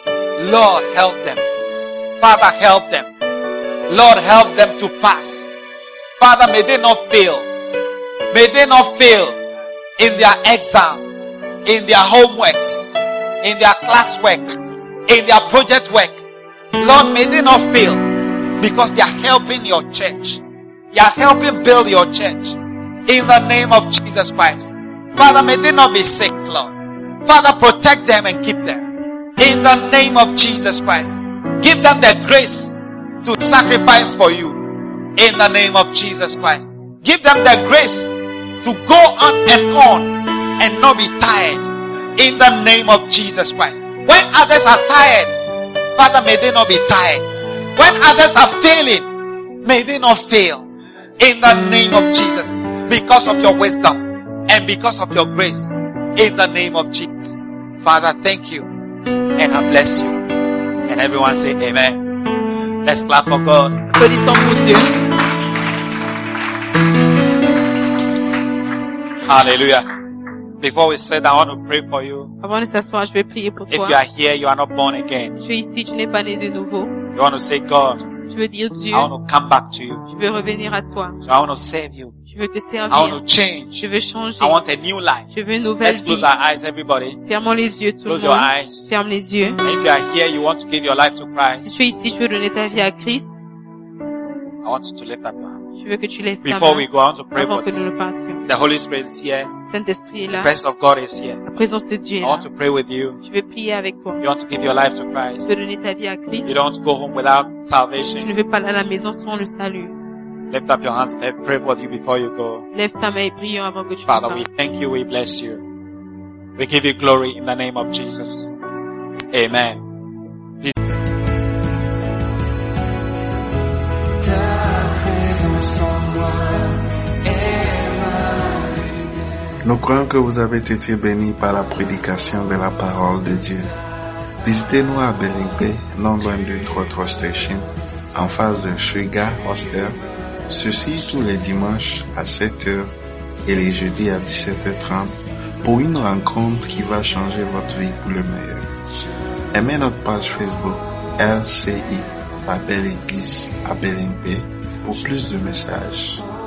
Lord, help them. Father, help them. Lord, help them to pass. Father, may they not fail. May they not fail in their exam, in their homeworks, in their classwork, in their project work. Lord, may they not fail because they are helping your church. They are helping build your church in the name of Jesus Christ. Father, may they not be sick, Lord. Father, protect them and keep them in the name of Jesus Christ. Give them the grace to sacrifice for you in the name of Jesus Christ. Give them the grace to go on and on and not be tired in the name of Jesus Christ. When others are tired, Father, may they not be tired. When others are failing, may they not fail in the name of Jesus because of your wisdom and because of your grace in the name of Jesus. Father, thank you and I bless you. And everyone say amen. Let's clap for God. Applaudissons pour Dieu. Hallelujah. Before we sit, I want to pray for you. Avant de s'asseoir, je vais prier pour If toi. you are here, you are not born again. Tu es ici, tu n'es pas né de nouveau. You want to say, God, Je veux dire Dieu, I want to come back to you. je veux revenir à toi. I want to serve you. Je veux te I servir. want to change. Je veux changer. I want a new life. Je veux une nouvelle Let's close vie. our eyes, everybody. Fermons les yeux, tout le Close your monde. eyes. Ferme les yeux. And if you are here, you want to give your life to Si Christ. tu es ici, je veux donner ta vie à Christ. I want you to lift up your hand. Je veux que tu lèves ta Before we main go, I want to pray avant for que you. nous repartions. The Holy Spirit is here. Saint-Esprit est The là. presence of God is here. La présence de Dieu est I là. want to pray with you. Je veux prier avec toi. You want to give your life to Je Christ. veux donner ta vie à You Christ. don't want to go home without Tu ne salvation. veux pas aller à la maison sans le salut. Lift up your hands. Let's pray with you before you go. Lève ta main et prions avant que tu Father, we parles. thank you, we bless you. We give you glory in the name of Jesus. Amen. Nous croyons que vous avez été bénis par la prédication de la parole de Dieu. Visitez-nous à Belling Bay, non loin du Trottoir Station, en face de Sugar Hostel. Ceci tous les dimanches à 7h et les jeudis à 17h30 pour une rencontre qui va changer votre vie pour le meilleur. Aimez notre page Facebook LCI, la belle église à Belling Bay, pour plus de messages.